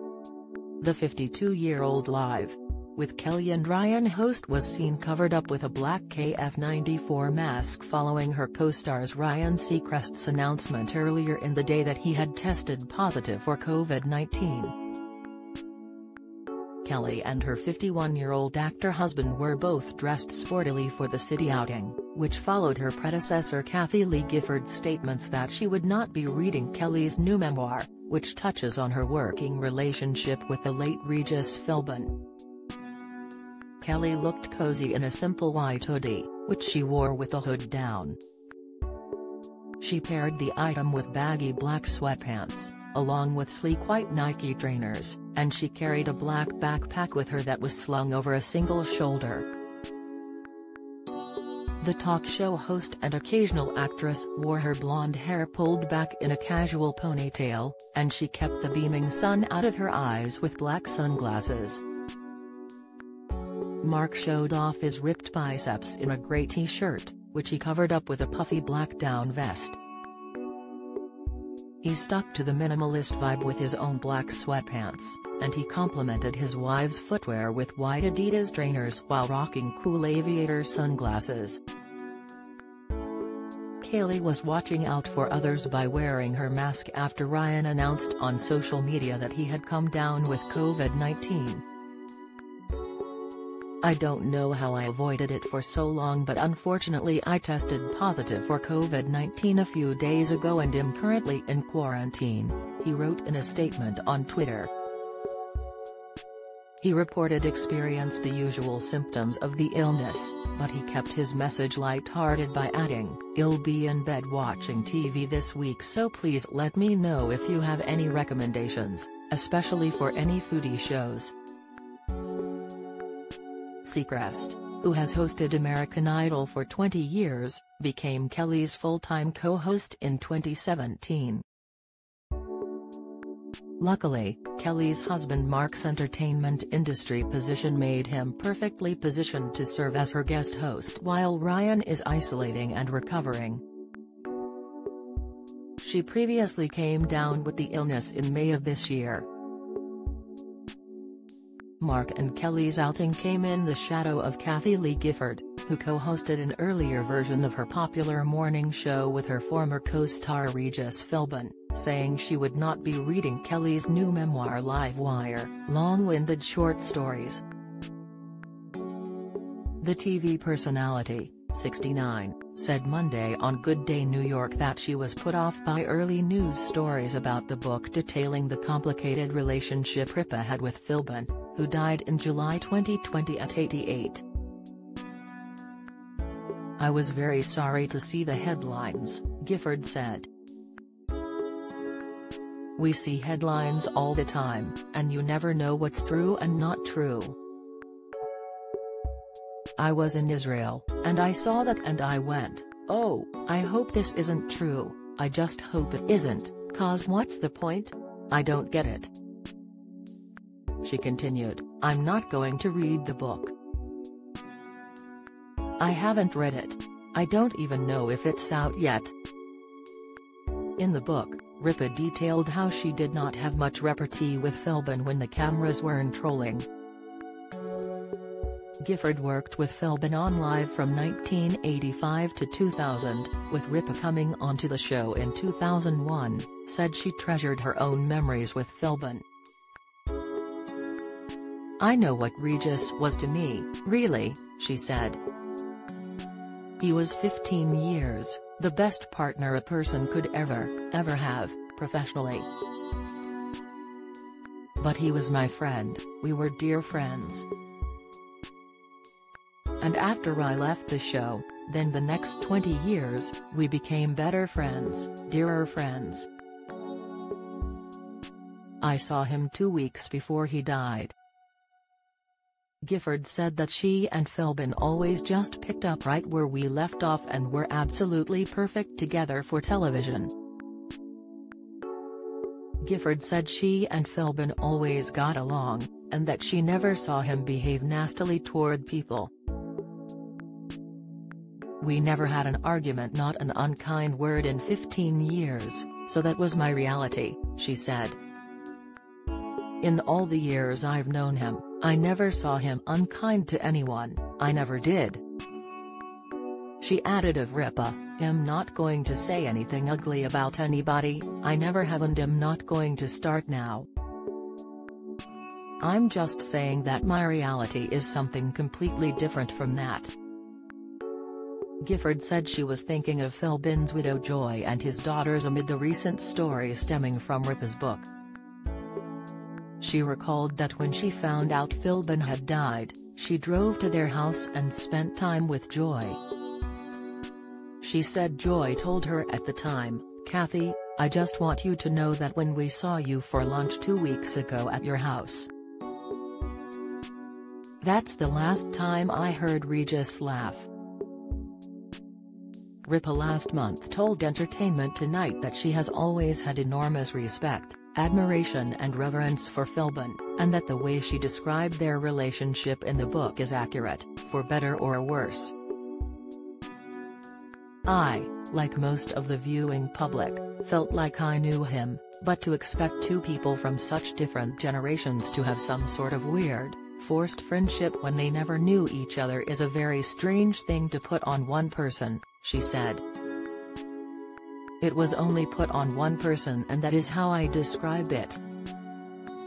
The 52-year-old live with Kelly and Ryan host was seen covered up with a black KF94 mask following her co-stars Ryan Seacrest's announcement earlier in the day that he had tested positive for COVID-19. Kelly and her 51-year-old actor husband were both dressed sportily for the city outing, which followed her predecessor Kathie Lee Gifford's statements that she would not be reading Kelly's new memoir, which touches on her working relationship with the late Regis Philbin. Kelly looked cozy in a simple white hoodie, which she wore with the hood down. She paired the item with baggy black sweatpants, along with sleek white Nike trainers, and she carried a black backpack with her that was slung over a single shoulder. The talk show host and occasional actress wore her blonde hair pulled back in a casual ponytail, and she kept the beaming sun out of her eyes with black sunglasses. Mark showed off his ripped biceps in a grey t-shirt, which he covered up with a puffy black down vest. He stuck to the minimalist vibe with his own black sweatpants, and he complemented his wife's footwear with white Adidas trainers while rocking cool aviator sunglasses. Kelly was watching out for others by wearing her mask after Ryan announced on social media that he had come down with COVID-19. I don't know how I avoided it for so long but unfortunately I tested positive for COVID-19 a few days ago and am currently in quarantine, he wrote in a statement on Twitter. He reported experienced the usual symptoms of the illness, but he kept his message light-hearted by adding, I'll be in bed watching TV this week so please let me know if you have any recommendations, especially for any foodie shows. Seacrest, who has hosted American Idol for 20 years, became Kelly's full-time co-host in 2017. Luckily, Kelly's husband Mark's entertainment industry position made him perfectly positioned to serve as her guest host while Ryan is isolating and recovering. She previously came down with the illness in May of this year. Mark and Kelly's outing came in the shadow of Kathie Lee Gifford, who co-hosted an earlier version of her popular morning show with her former co-star Regis Philbin, saying she would not be reading Kelly's new memoir Livewire, long-winded short stories. The TV personality, 69, said Monday on Good Day New York that she was put off by early news stories about the book detailing the complicated relationship Ripa had with Philbin, who died in July 2020 at 88. I was very sorry to see the headlines, Gifford said. We see headlines all the time, and you never know what's true and not true. I was in Israel, and I saw that and I went, oh, I hope this isn't true, I just hope it isn't, cause what's the point? I don't get it. She continued, I'm not going to read the book. I haven't read it. I don't even know if it's out yet. In the book, Ripa detailed how she did not have much repartee with Philbin when the cameras weren't trolling. Gifford worked with Philbin on Live from 1985 to 2000, with Ripa coming onto the show in 2001, said she treasured her own memories with Philbin. I know what Regis was to me, really, she said. He was 15 years, the best partner a person could ever, ever have, professionally. But he was my friend, we were dear friends. And after I left the show, then the next 20 years, we became better friends, dearer friends. I saw him two weeks before he died. Gifford said that she and Philbin always just picked up right where we left off and were absolutely perfect together for television. Gifford said she and Philbin always got along, and that she never saw him behave nastily toward people. We never had an argument not an unkind word in 15 years, so that was my reality, she said. In all the years I've known him, I never saw him unkind to anyone, I never did. She added of Ripa, am not going to say anything ugly about anybody, I never have and am not going to start now. I'm just saying that my reality is something completely different from that. Gifford said she was thinking of Philbin's widow Joy and his daughters amid the recent story stemming from Ripa's book. She recalled that when she found out Philbin had died, she drove to their house and spent time with Joy. She said Joy told her at the time, Kathy, I just want you to know that when we saw you for lunch two weeks ago at your house. That's the last time I heard Regis laugh. Ripa last month told Entertainment Tonight that she has always had enormous respect, admiration and reverence for Philbin, and that the way she described their relationship in the book is accurate, for better or worse. I, like most of the viewing public, felt like I knew him, but to expect two people from such different generations to have some sort of weird, forced friendship when they never knew each other is a very strange thing to put on one person, she said. It was only put on one person and that is how I describe it.